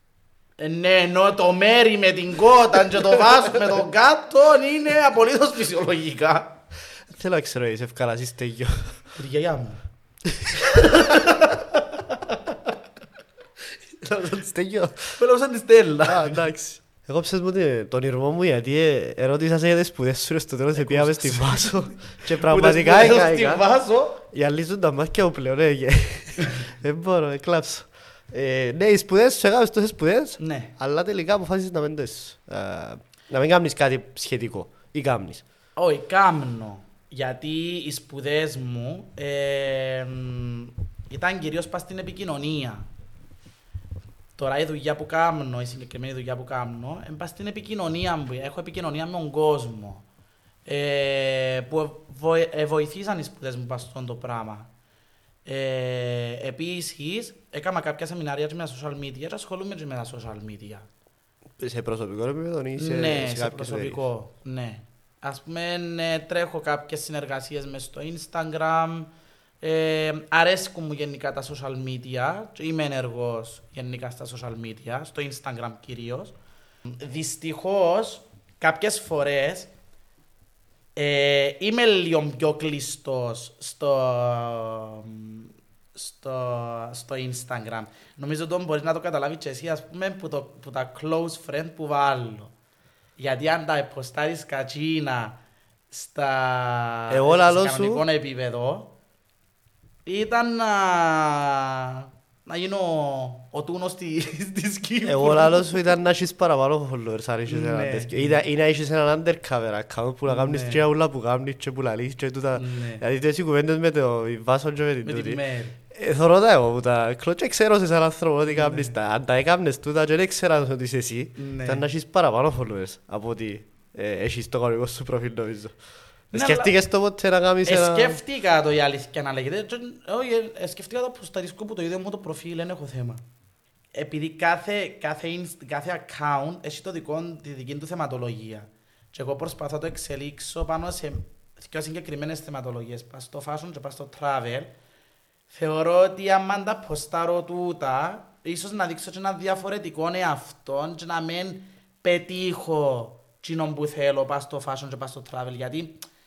Ε, Ναι, ενώ το μέρι με την κότα και το βάσο με τον κάτω είναι απολύτως φυσιολογικά. Θέλω να ξέρω, είσαι ευκαλάς, είσαι τέγιο. Που τη γιαγιά μου. Θέλω να το στέγιο. Πέλαψαν τη Στέλλα. Α, εντάξει. Ναι. Εγώ ψες μου τε- τον ήρμο μου γιατί ε, ερώτησα σε για τις σπουδές σου ρε, στο Ε, τέλος επήγαμε στη Βάσο και πραγματικά Ούτε σπουδαίος είχα στη είχα. βάζω. Οι άλλοι ζουν τα μάτια μου πλέον, ε, και- δεν μπορώ, ε, κλάψω. Ε, Ναι, οι σπουδές σου έκανες τόσες σπουδές, Ναι. αλλά τελικά αποφάσισες να μην τες, ε, να μην κάνεις κάτι σχετικό ή κάνεις. Όχι, κάμνο. Γιατί οι σπουδέ μου ε, μ, ήταν κυρίω πα στην επικοινωνία. Τώρα η δουλειά που κάνω, η συγκεκριμένη δουλειά που κάνω, ε, πα στην επικοινωνία μου. Έχω επικοινωνία με τον κόσμο. Ε, που βο- ε, βοηθήσαν οι σπουδέ μου πα στον το πράγμα. Ε, Επίση, έκανα κάποια σεμινάρια και με τα social media και ασχολούμαι και με τα social media. Σε προσωπικό επίπεδο ή σε, ναι, σε, κάποιες εταιρείες. προσωπικό. Ναι. Ας πούμε, ναι, τρέχω κάποιες συνεργασίες μες στο Instagram. Ε, αρέσκουν μου γενικά τα social media. και Είμαι ενεργός γενικά στα social media, στο Instagram κυρίως. Δυστυχώς, κάποιες φορές ε, είμαι λίγο πιο κλειστός στο, στο, στο Instagram. Νομίζω ότι μπορείς να το καταλάβεις και εσύ, ας πούμε, που, το, που τα close friend που βάλω. Γιατί αν τα υποστάρεις κατσίνα στα Εγώ σε λαλώ Ε, σου. κανονικό επίπεδο, ήταν να, να γίνω ο τούνος στη- της Κύπρου. Εγώ λαλό Ε, σου ήταν να έχεις παραπάνω followers αν έχεις έναν Ναι. τέτοιο. Ή να- Ή να έχεις έναν undercover account που να κάνεις Ναι. και όλα που κάνεις και που λαλείς και τούτα. Ναι. Δηλαδή τέτοιες κουβέντες με το Βάσο και με την Με τη τούτη. μέρη. Ε, Θωρώ τα εγώ που τα κλωτσέ ξέρω σε σαν άνθρωπο ότι κάνεις τα. Αν τα έκαμνες τούτα και δεν ξέραν ότι είσαι εσύ, Ναι. ήταν να έχεις παραπάνω followers από ότι ε, έχεις το κανονικό σου προφίλ νομίζω. Ναι, Σκεφτήκες το ποτέ να κάνεις Ε, ένα... Σκέφτηκα το η αλήθεια να λέγεται. Και, Όχι, ε, ε, σκέφτηκα το αποσταρισκό που το ίδιο μου το προφίλ, δεν έχω θέμα. Επειδή κάθε, κάθε, inst- κάθε account έχει το δικό, τη δική του θεματολογία. Και εγώ προσπαθώ να το εξελίξω πάνω σε πιο συγκεκριμένε θεματολογίε. Πα στο fashion και πα στο travel. Θεωρώ ότι άμα τα ποστάρω τούτα, ίσως να δείξω και ένα διαφορετικό εαυτό και να μην πετύχω τσινόν που θέλω πας στο fashion και πας στο travel. Γιατί